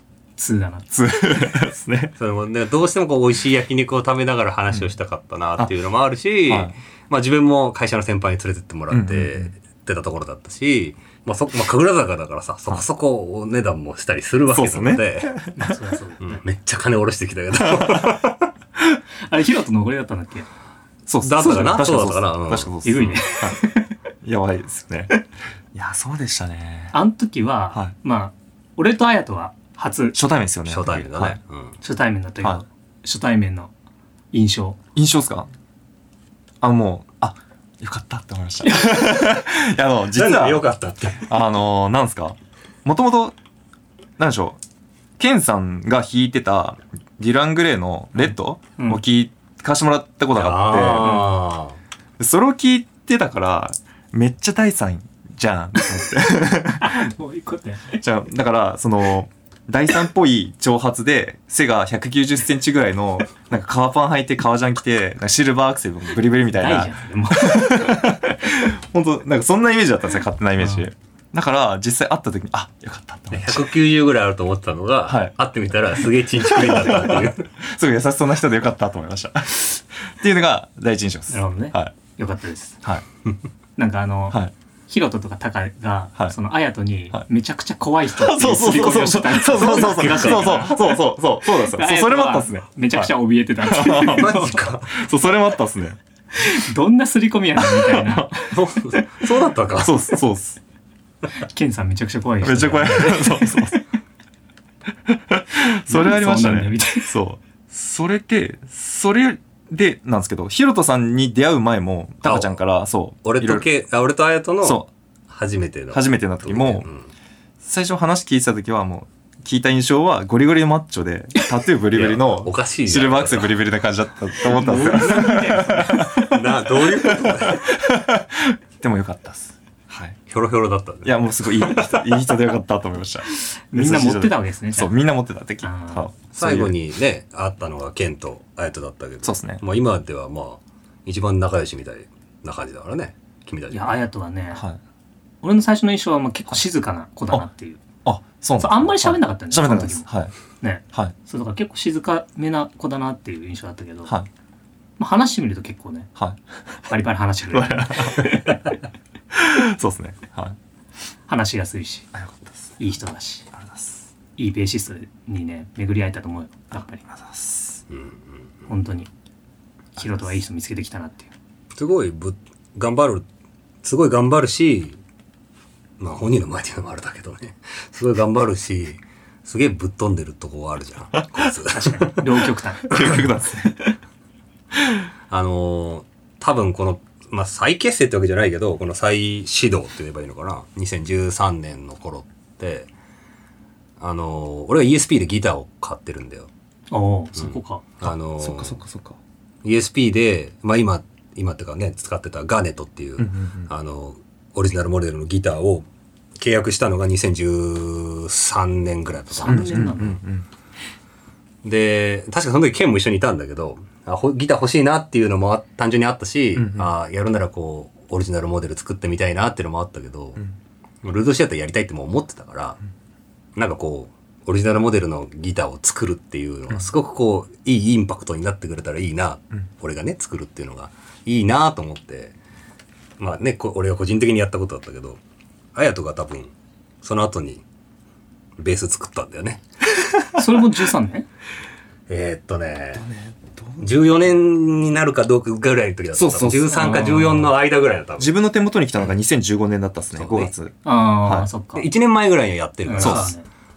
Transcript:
通だな、つですね。それもね、どうしてもこう美味しい焼肉を食べながら話をしたかったなっていうのもあるし、うんあはいまあ自分も会社の先輩に連れてってもらっうんうんうて、出たところだったし、まあそ、まあ、神楽坂だからさ、そこそこお値段もしたりするわけなので、まあ、そりゃそうだよ うねんめっちゃ金下ろしてき たけど、あれヒロトのおごりだったんだっけそうっすだったかそうなっすそうだったかなう確んかそうっすえぐいね。はいやばいですね。いや、そうでしたね。あの時は、はいまあ俺とあやとは初初対面ですよね。初対面だはねい。。うん初対面だったけど、はい初対面の印象印象っすかあ、もう、あ、よかったって思いま した。いや、あの、実なんはで、よかったって。あのー、なんですかもともと、なんでしょう。ケンさんが弾いてたディラン・グレーのレッドをうん聞いかしてもらったことがあっあて、それを聞いてたから、めっ ちゃ第三じゃん。どういうことやじゃあ、だから、その、第三っぽい長髪で、背が190センチぐらいの、なんか革パン履いて革ジャン着て、なんかシルバーアクセルもブリブリみたいないじな、ゃん。でも本当なんかそんなイメージだったんですよ、勝手なイメージ。だから、実際会った時に、あ、よかったって思って。 190ぐらいあると思ってたのが、はい会ってみたらすげえチンチクリンだったっ ていう。すごい優しそうな人でよかったと思いました。 っていうのが第一印象です。なるほどねはい。よかったです。はい。なんかあの、はい。ヒロトとかタカが、はいそのアヤトにはいめちゃくちゃ怖い人ってそうそうそうそう。そうそうそうそう。そうそうそう。そうそうそう。そうですよそうそれもあったっすね。めちゃくちゃは怯えてたっていう。いマジ か。そう、それもあったっすね。どんな刷り込みやねんみた いな。そうそうだったか。そうっす、そうっす。ケンさ んめちゃくちゃ怖い人。めっちゃ怖い。そうそうそう。それありましたなんでそうなんだよねみたい。そう。それで、それで、なんですけど、ヒロトさんに出会う前も、タカちゃんから、そう。俺いろいとろけ、あ、俺とあやとのそう。初めての。初めての時もん最初話聞いてた時はもう聞いた印象はゴリゴリマッチョでタトゥーブリブリいやのおかしいなシルバーアクセルブリブリな感じだったと思ったんですよ な、どういうことだよでもよかったっすはいひょろひょろだったんいだよ。やもうすごいいい人いい人でよかったと思いましたみんな持ってたわけですね。そうみんな持ってた敵あーはい最後にね、会ったのがケンとあやとだったけど。そうっすねもう今ではまあ、一番仲良しみたいな感じだからね。君たいち。や、アヤトはね、はい俺の最初の印象はまあ結構静かな子だなっていう。あそうなんですそうあんまり喋んなかったんねです喋んなかったですはいね。はいそうだから結構静かめな子だなっていう印象だったけど、はいまあ、話してみると結構ね、はバリバリ話 してくれる。いそうですねはい話しやすいし、あよかったですいい人だあし、りがとうございますいいベーシストにね、巡り合えたと思うよ。やっあぱりり、がとうございますうんうん本当に。ヒロトはいい人見つけてきたなっていう。すごいぶ、頑張る、すごい頑張るし、まあ本人の前で言うのもあれだけどね。すごい頑張るし、すげえぶっ飛んでるとこはあるじゃん。こいつ。 両極端。結局なんです ねあのー多分この、まあ、再結成ってわけじゃないけど、この再始動って言えばいいのかな。2013年の頃って、あのー俺は ESP でギターを買ってるんだよ。おお、そこか。あのーそっかそっかそっか ESP で、まあ今、今っていうかね、使ってたガーネットっていう、うんうんうんあの、オリジナルモデルのギターを契約したのが2013年ぐらいだったか3な。年なうんうの。んで、確かその時ケンも一緒にいたんだけど、あほギター欲しいなっていうのもあ単純にあったし、うんうんあやるならこう、オリジナルモデル作ってみたいなっていうのもあったけどう、んルードシアターやりたいってもう思ってたから、なんかこう、オリジナルモデルのギターを作るっていうのは、すごくこう、いいインパクトになってくれたらいいな、うん俺がね、作るっていうのが、いいなと思って、まあね、こ俺が個人的にやったことだったけど、あやとが多分、その後に、ベース作ったんだよね。それも13年えーっとね、14年になるかどうかぐらいの時だった。そうそうそう13か14の間ぐらいだった。自分の手元に来たのが2015年だったっすねそう5ね月あはあ、いそっか。 1年前ぐらいにやってるから、そうっだすね。